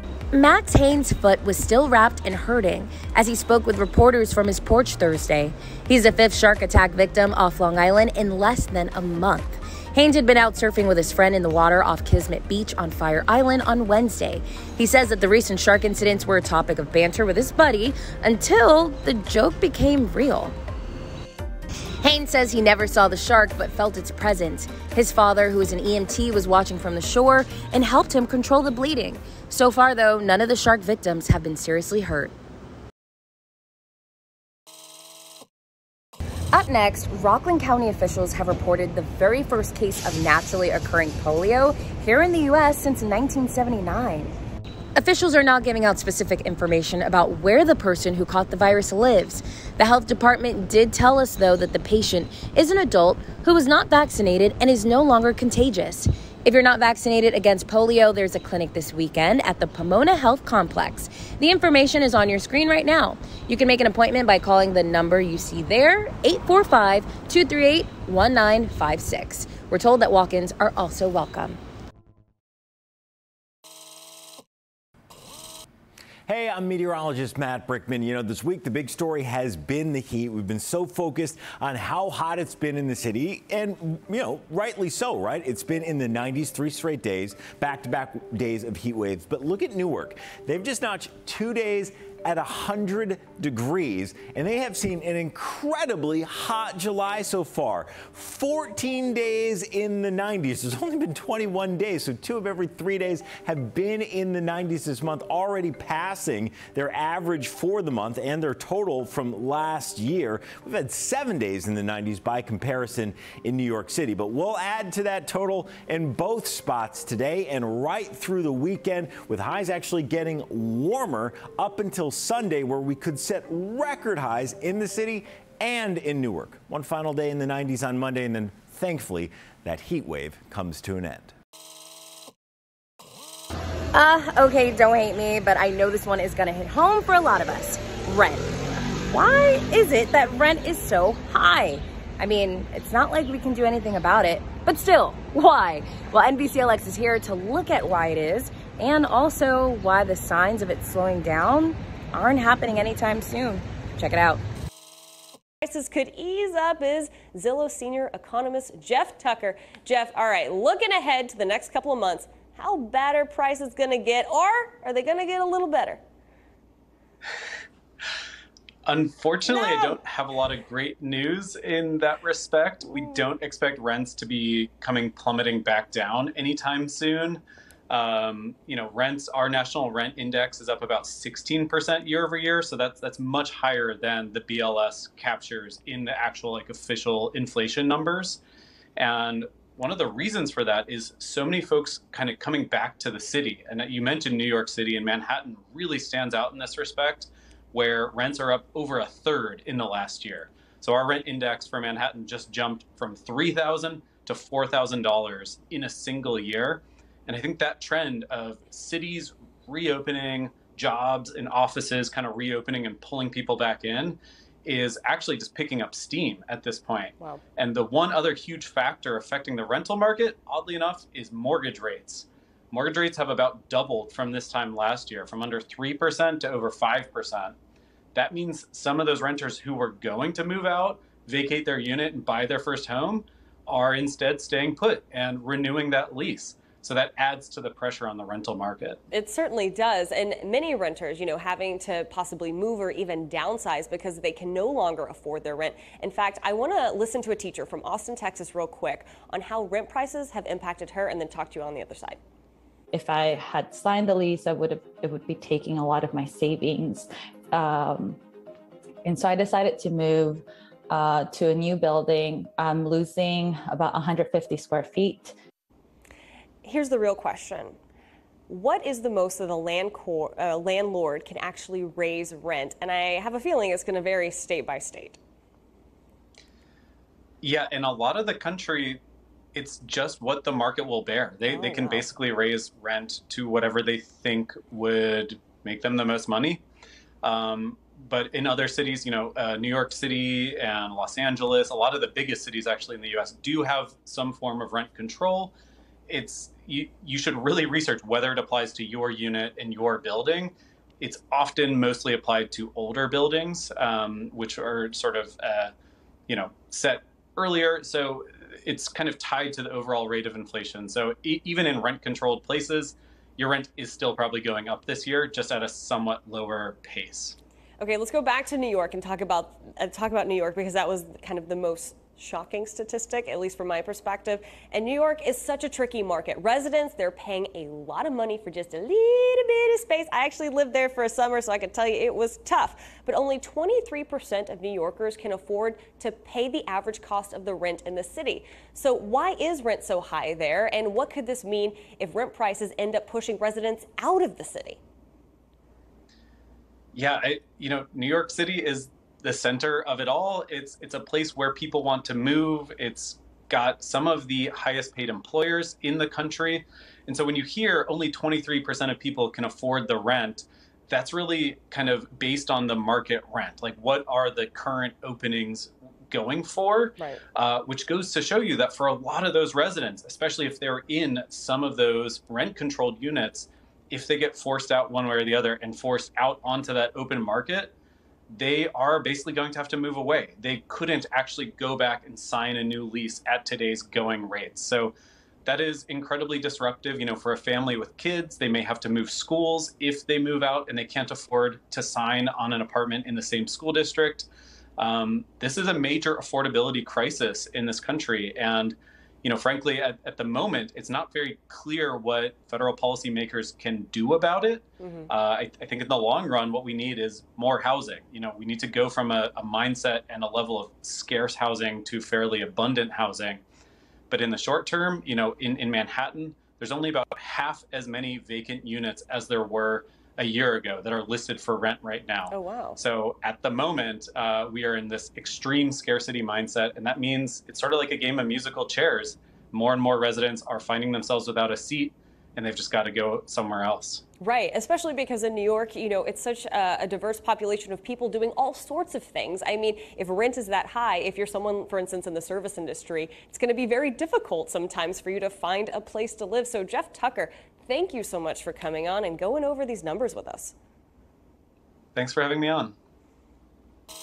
Max Haynes' foot was still wrapped and hurting as he spoke with reporters from his porch Thursday. He's the fifth shark attack victim off Long Island in less than a month. Haynes had been out surfing with his friend in the water off Kismet Beach on Fire Island on Wednesday. He says that the recent shark incidents were a topic of banter with his buddy until the joke became real. Haynes says he never saw the shark but felt its presence. His father, who is an EMT, was watching from the shore and helped him control the bleeding. So far, though, none of the shark victims have been seriously hurt. Up next, Rockland County officials have reported the very first case of naturally occurring polio here in the U.S. since 1979. Officials are not giving out specific information about where the person who caught the virus lives. The health department did tell us, though, that the patient is an adult who was not vaccinated and is no longer contagious. If you're not vaccinated against polio, there's a clinic this weekend at the Pomona Health Complex. The information is on your screen right now. You can make an appointment by calling the number you see there, 845 238 1956. We're told that walk ins are also welcome. Hey, I'm meteorologist Matt Brickman. You know, this week the big story has been the heat. We've been so focused on how hot it's been in the city, and, you know, rightly so, right? It's been in the 90s three straight days, back to back days of heat waves. But look at Newark. They've just notched two days at 100 degrees, and they have seen an incredibly hot July so far. 14 days in the 90s. There's only been 21 days, so two of every three days have been in the 90s this month, already passing their average for the month and their total from last year. We've had seven days in the 90s by comparison in New York City, but we'll add to that total in both spots today and right through the weekend, with highs actually getting warmer up until Sunday, where we could set record highs in the city and in Newark. One final day in the 90s on Monday, and then thankfully, that heat wave comes to an end. Uh, okay, don't hate me, but I know this one is gonna hit home for a lot of us. Rent. Why is it that rent is so high? I mean, it's not like we can do anything about it, but still, why? Well, NBCLX is here to look at why it is and also why the signs of it slowing down aren't happening anytime soon. Check it out. Prices could ease up is Zillow senior economist Jeff Tucker. Jeff, all right, looking ahead to the next couple of months, how bad are prices going to get, or are they going to get a little better? Unfortunately, No. I don't have a lot of great news in that respect. We hmm. don't expect rents to be coming plummeting back down anytime soon. Um, you know, rents, our national rent index is up about 16% year over year. So that's, that's much higher than the BLS captures in the actual like official inflation numbers. And one of the reasons for that is so many folks kind of coming back to the city. And you mentioned New York City and Manhattan really stands out in this respect, where rents are up over a third in the last year. So our rent index for Manhattan just jumped from 3000 to $4,000 in a single year. And I think that trend of cities reopening, jobs and offices kind of reopening and pulling people back in is actually just picking up steam at this point. Wow. And the one other huge factor affecting the rental market, oddly enough, is mortgage rates. Mortgage rates have about doubled from this time last year, from under 3% to over 5%. That means some of those renters who were going to move out, vacate their unit, and buy their first home are instead staying put and renewing that lease. So that adds to the pressure on the rental market. It certainly does. And many renters, you know, having to possibly move or even downsize because they can no longer afford their rent. In fact, I want to listen to a teacher from Austin, Texas, real quick on how rent prices have impacted her and then talk to you on the other side. if I had signed the lease, I would have it would be taking a lot of my savings, um, and so I decided to move uh, to a new building. I'm losing about 150 square feet. Here's the real question. What is the most that a land cor- uh, landlord can actually raise rent? And I have a feeling it's going to vary state by state. Yeah, in a lot of the country, it's just what the market will bear. They, they Oh, can wow. basically raise rent to whatever they think would make them the most money. Um, but in other cities, you know, uh, New York City and Los Angeles, a lot of the biggest cities actually in the U.S. do have some form of rent control. It's you, you should really research whether it applies to your unit and your building. It's often mostly applied to older buildings, um, which are sort of, uh, you know, set earlier. So it's kind of tied to the overall rate of inflation. So e- even in rent controlled places, your rent is still probably going up this year, just at a somewhat lower pace. Okay, let's go back to New York and talk about uh, talk about New York because that was kind of the most shocking statistic, at least from my perspective. And New York is such a tricky market. Residents, they're paying a lot of money for just a little bit of space. I actually lived there for a summer, so I can tell you it was tough. But only 23% of New Yorkers can afford to pay the average cost of the rent in the city. So why is rent so high there? And what could this mean if rent prices end up pushing residents out of the city? Yeah, I, you know, New York City is the center of it all. It's it's a place where people want to move. It's got some of the highest paid employers in the country. And so when you hear only 23% of people can afford the rent, that's really kind of based on the market rent. Like what are the current openings going for? Right. Uh, which goes to show you that for a lot of those residents, especially if they're in some of those rent controlled units, if they get forced out one way or the other and forced out onto that open market, they are basically going to have to move away. They couldn't actually go back and sign a new lease at today's going rates. So that is incredibly disruptive. You know, for a family with kids, they may have to move schools if they move out and they can't afford to sign on an apartment in the same school district. Um, this is a major affordability crisis in this country. And, you know, frankly, at, at the moment, it's not very clear what federal policymakers can do about it. Uh, I, I think in the long run, what we need is more housing. You know, we need to go from a, a mindset and a level of scarce housing to fairly abundant housing. But in the short term, you know, in, in Manhattan, there's only about half as many vacant units as there were a year ago that are listed for rent right now. Oh, wow. So at the moment, uh, we are in this extreme scarcity mindset, and that means it's sort of like a game of musical chairs. More and more residents are finding themselves without a seat, and they've just got to go somewhere else. Right, especially because in New York, you know, it's such a, a, diverse population of people doing all sorts of things. I mean, if rent is that high, if you're someone, for instance, in the service industry, it's going to be very difficult sometimes for you to find a place to live. So, Jeff Tucker, thank you so much for coming on and going over these numbers with us. Thanks for having me on.